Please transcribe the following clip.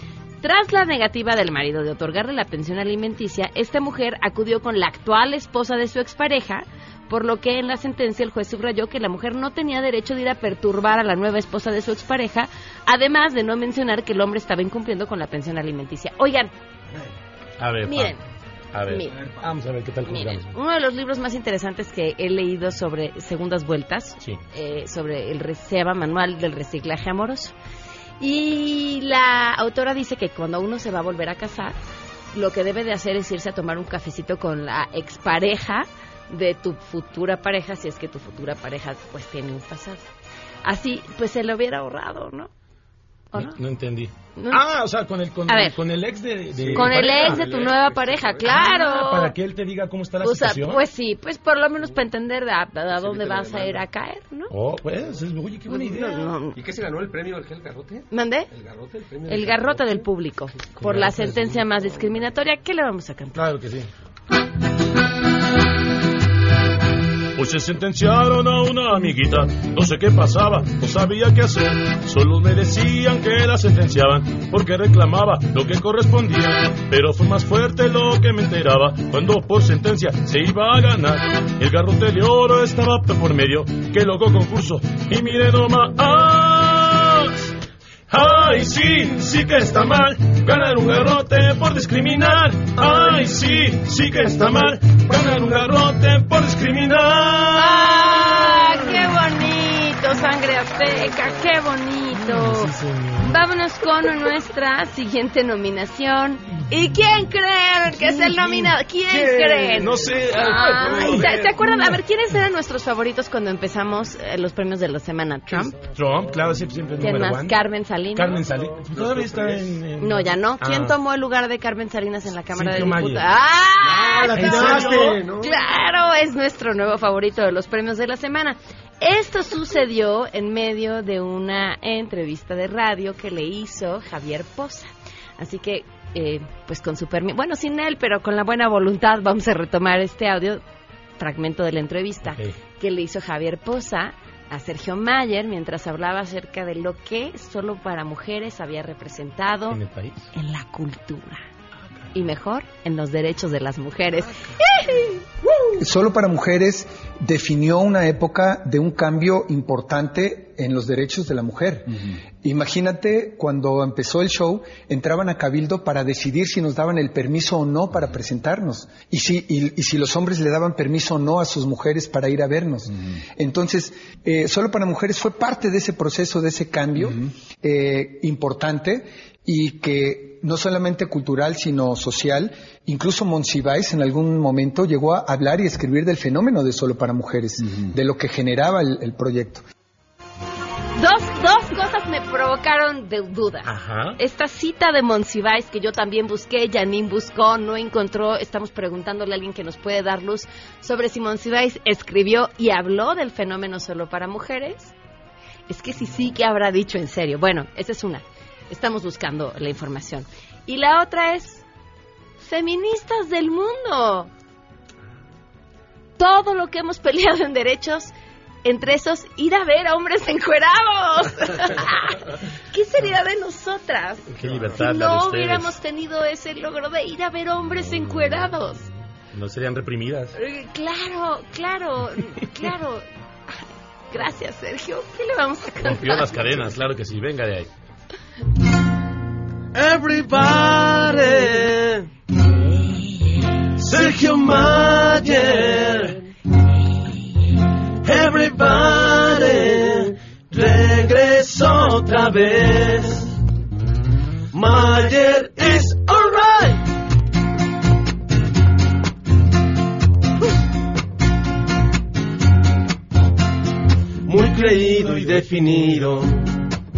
Tras la negativa del marido de otorgarle la pensión alimenticia, esta mujer acudió con la actual esposa de su expareja, por lo que en la sentencia el juez subrayó que la mujer no tenía derecho de ir a perturbar a la nueva esposa de su expareja, además de no mencionar que el hombre estaba incumpliendo con la pensión alimenticia. Oigan, a ver, miren, a ver, miren. vamos a ver qué tal Miren, uno de los libros más interesantes que he leído sobre segundas vueltas, Sí. eh, sobre el se llama Manual del Reciclaje Amoroso. Y la autora dice que cuando uno se va a volver a casar, lo que debe de hacer es irse a tomar un cafecito con la expareja de tu futura pareja, si es que tu futura pareja pues tiene un pasado. Así, pues se lo hubiera ahorrado, ¿no? ¿O no? No entendí. No. Ah, o sea, con el, con, con el ex de, de- Con el pareja. ex de tu nueva pareja, claro. Ah, para que él te diga cómo está la O sea, situación. pues sí, pues por lo menos para entender a, a dónde vas a ir a caer, ¿no? Oh, pues, es- oye, qué buena idea. No, no. ¿Y qué se ganó el premio del Garrote? ¿Mandé? El Garrote, el premio El del garrote del público por la sentencia más discriminatoria. ¿Qué le vamos a cantar? Claro que sí. Hoy se sentenciaron a una amiguita, no sé qué pasaba, no sabía qué hacer. Solo me decían que la sentenciaban porque reclamaba lo que correspondía. Pero fue más fuerte lo que me enteraba cuando por sentencia se iba a ganar. El garrote de oro estaba por medio, qué loco concurso. Y mire nomás. Ay, sí, sí que está mal ganar un garrote por discriminar. Ay, sí, sí que está mal ganar un garrote por discriminar. ¡Ah, qué bonito, sangre azteca! ¡Qué bonito! Vámonos con nuestra siguiente nominación. ¿Y quién creen que es el nominado? ¿Quién, ¿Quién? creen? No sé. Ay, ¿te, ver, te acuerdan? A ver, ¿quiénes eran nuestros favoritos cuando empezamos eh, los premios de la semana? ¿Trump? Trump, claro, siempre, siempre ¿Quién más? one. ¿Carmen Salinas? Carmen Salinas. Todavía está en, en- No, ya no. ¿Quién Ah. tomó el lugar de Carmen Salinas en la Cámara de. Diputados? ¡Ah! Ah, la ¿en atinaste, serio? ¿no? Claro, es nuestro nuevo favorito de los premios de la semana. Esto sucedió en medio de una entrevista de radio que le hizo Javier Poza. Así que, eh, pues con su permiso, bueno, sin él, pero con la buena voluntad, vamos a retomar este audio, fragmento de la entrevista que le hizo Javier Poza a Sergio Mayer mientras hablaba acerca de lo que solo para mujeres había representado ¿En el país? en la cultura. Y mejor, en los derechos de las mujeres. Solo para mujeres definió una época de un cambio importante en los derechos de la mujer. Imagínate cuando empezó el show, entraban a Cabildo para decidir si nos daban el permiso o no para presentarnos y si, y, y si los hombres le daban permiso o no a sus mujeres para ir a vernos. Entonces, eh, solo para mujeres fue parte de ese proceso, de ese cambio eh, importante y que no solamente cultural, sino social. Incluso Monsiváis en algún momento llegó a hablar y escribir del fenómeno de solo para mujeres, de lo que generaba el, el proyecto. Dos, dos cosas me provocaron de duda. Ajá. Esta cita de Monsiváis que yo también busqué, Janine buscó, no encontró. Estamos preguntándole a alguien que nos puede dar luz sobre si Monsiváis escribió y habló del fenómeno solo para mujeres. Es que sí, sí que habrá dicho en serio. Bueno, esa es una. Estamos buscando la información. Y la otra es feministas del mundo. Todo lo que hemos peleado en derechos, entre esos ir a ver a hombres encuerados. ¿Qué sería de nosotras Qué libertad si no hubiéramos tenido ese logro de ir a ver hombres encuerados? No serían reprimidas. Eh, Claro, claro, claro. Gracias, Sergio. ¿Qué le vamos a Rompió cantar? las cadenas, claro que sí. Venga de ahí. Everybody. Sergio Mayer. Everybody. Regresó otra vez. Mayer is alright. Muy creído y definido.